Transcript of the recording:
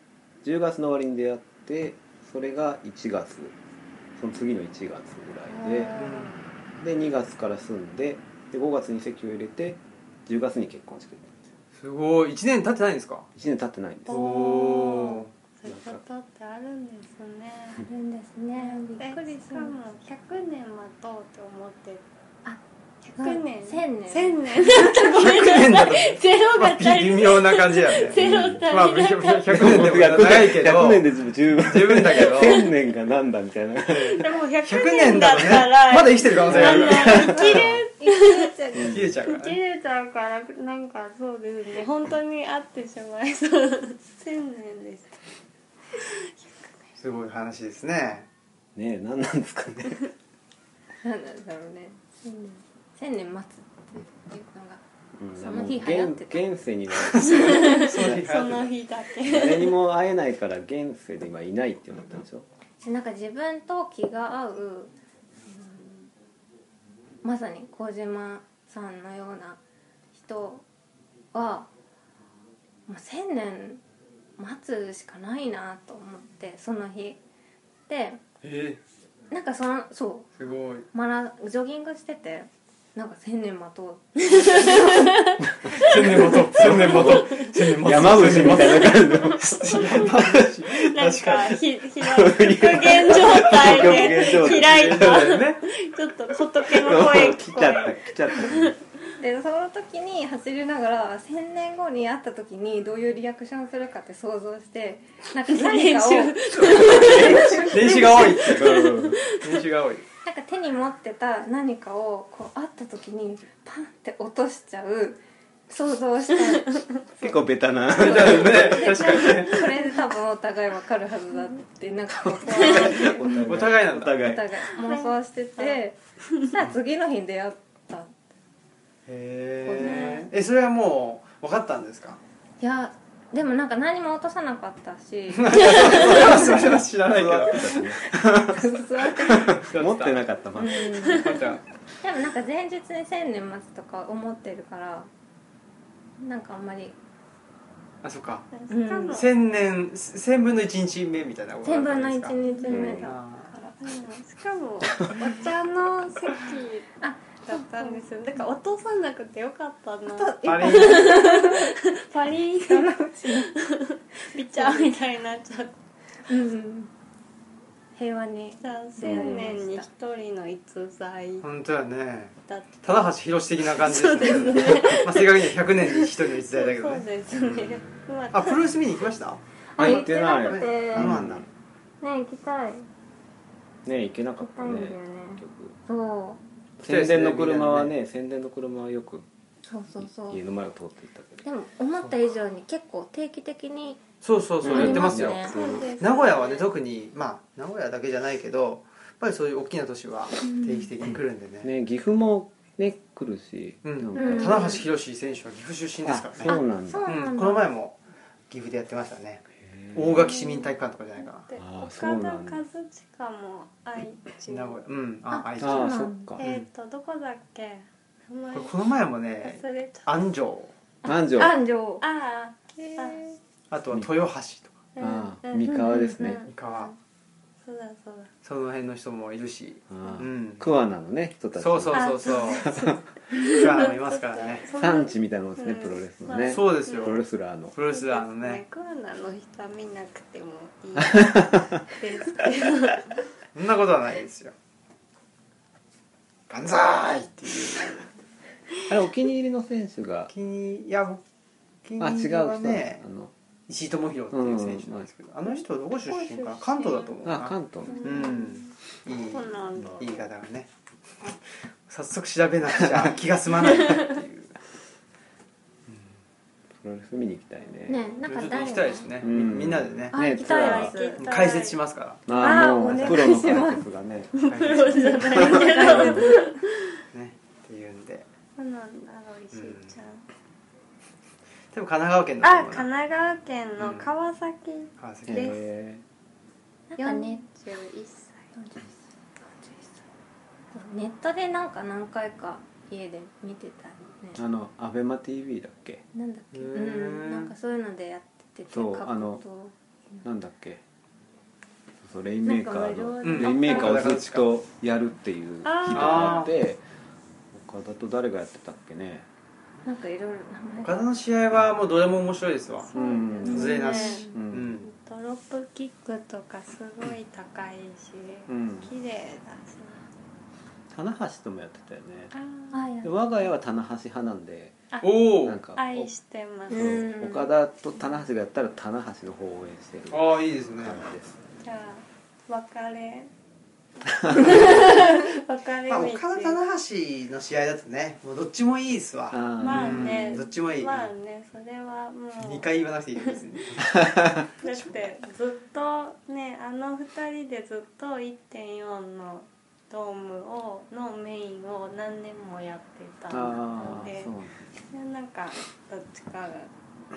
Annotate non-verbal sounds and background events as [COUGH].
10月の終わりに出会ってそれが1月その次の1月ぐらいでうで2月から住んでで5月に籍を入れて10月に結婚してるんすごい1年経ってないんですか1年経ってないんですおよおーそういうことってあるんですねあるんですね。びえっくりしすかる。も100年待とうと思ってあ100年千年千年なんかごめん100年だな [LAUGHS] さといゼまロがあ足り微妙な感じやね [LAUGHS] ゼロ足りなまあかった100年でも長いけど100年で十分十分だけど [LAUGHS] 1000年がなんだみ [LAUGHS] たいなでも100 100年年だだとっねたらまだ生きてる可能性がある生きれ消えちゃうから切ねれちゃうからなんかそうですね本当に会ってしまいそう千年でしすごい話ですねねえ何なんですかね [LAUGHS] なんだろうね。千年。千年待つっていうのが。うんその日もう流行ってた現現世にはたその日だけ誰にも会えないから現世で今いないって思ったんで [LAUGHS] しょなんか自分と気が合う、うんまさに小島さんのような人は、まあ、1,000年待つしかないなと思ってその日でえなんかそのそうすごいマラジョギングしててなんか千年待とう千年もと千年もと千年もと山伏みたいな感じなのん確かかひ開く極限状態で開いたねちょっと仏の声 [LAUGHS] 来聞こちゃったえ来ちゃったでその時に走りながら千年後に会った時にどういうリアクションするかって想像してなんか何かを練 [LAUGHS] 練習が多いって練習が多いなんか手に持ってた何かをこう会った時にパンって落としちゃう想像した結構ベタ [LAUGHS] なね [LAUGHS] 確かにねこれで多分お互いわかるはずだってなんかこうおお互いなんだお互い互い妄想しててさあ次の日に出会ったいへええそれはもう分かったんですかやでもなんか何も落とさなかった [LAUGHS] しそれは知らないけど座って持ってなかったまだでもなんか前日に千年待つとか思ってるからなんかあんまりあそっかたしかも千年千分の一日目みたいなことだ千った分んので一すか日目だあからうんしかもお茶の席あだったんですよだから落とさなくてよかったなーあれパリーンビチャーみたいになっちゃってうん平和に何千年に一人の逸材本当やねだって忠橋弘的な感じですねそうですねまあ、正確には100年に一人の一そう代だけどねですねまあプロレス見に行きましたあ行ってない行ってあそうなくなんだてね行きたいね行けなかったね行きたいんだよねそう結局宣伝の車はね宣伝の車はよくそうそうそ家うの前を通っていったけでども思った以上に結構定期的にそうそうそうあやっりてまますすよね名古屋はね特にまあ名古屋だけじゃないけどやっぱりそういう大きな都市は定期的に来るんでね、ね岐阜もね来るしうんなんか棚橋宏選手は岐阜出身ですからねあそうなんだそううなんん、だこの前も岐阜でやってましたね大垣市民体育館とかじゃないかなであー岡そ田う和なんだ親も愛知名古屋うんああ愛知あこあそっかえっ、とどこだっけ名前れこの前もね忘れちゃった安城安城あ安城あーああとは豊橋とかーあうん三河ですね三河そうだそうだその辺の人もいるしあうあん桑名のね人たちそうそうそうそうプラもいますからね産地みたいなもんですねうんプロレスのねんプそうですよロレスラーのプロレスラーのそうですねクーナの人は見なくてもいいですけどそんなことはないですよ万歳っていうあれお気に入りの選手が気にいや僕気にあ違う入り人はだねあの石井智弘っていう選手なんですけど、あの人はどこ出身かな関東だと [LAUGHS] 思うなあ関東うんいそうなんだい言い方がね早速調べなくちゃ気が済まないっていうプロレス見に行きたいねねなんかちょっと行誰きたい [LAUGHS] ですね、うんみんなでねあ行きたいねですツアー解説しますかあああーもおう願いプロのします解説がねらプロじゃないけどうんねっていうんでそうなんだろう石井ちゃんでも神奈川県だとあ思う神な奈川県の川崎川崎でへなんか41ね歳ネットでなんか何回か家で見てたーあねのアベマ t v だっけなんだっけへーうんなんかそういうのでやっててそう過去あのとなんだっけそうそうレインメーカーのなんか無料でレインメーカーをずっとやるっていう日とかあって岡田と誰がやってたっけねなんかいろいろ名岡前田がの試合はもうどれも面白いですわうん外れなしううんんドロップキックとかすごい高いしうん綺麗だし棚橋ともやってたよねああやで我が家は棚橋派なんでおおなんかー愛してますそううん岡田と棚橋がやったら棚橋の方を応援してる感ああいいですねじですじゃあ別 [LAUGHS] れ別れまあ道岡田棚橋の試合だとねもうどっちもいいですわあーまあねうんどっちもいいまあねそれはもう2回言わなくていいよ別にだってずっとねあの2人でずっと1.4のドームをのメインを何年もやってたあのーでそうなんかどっちかが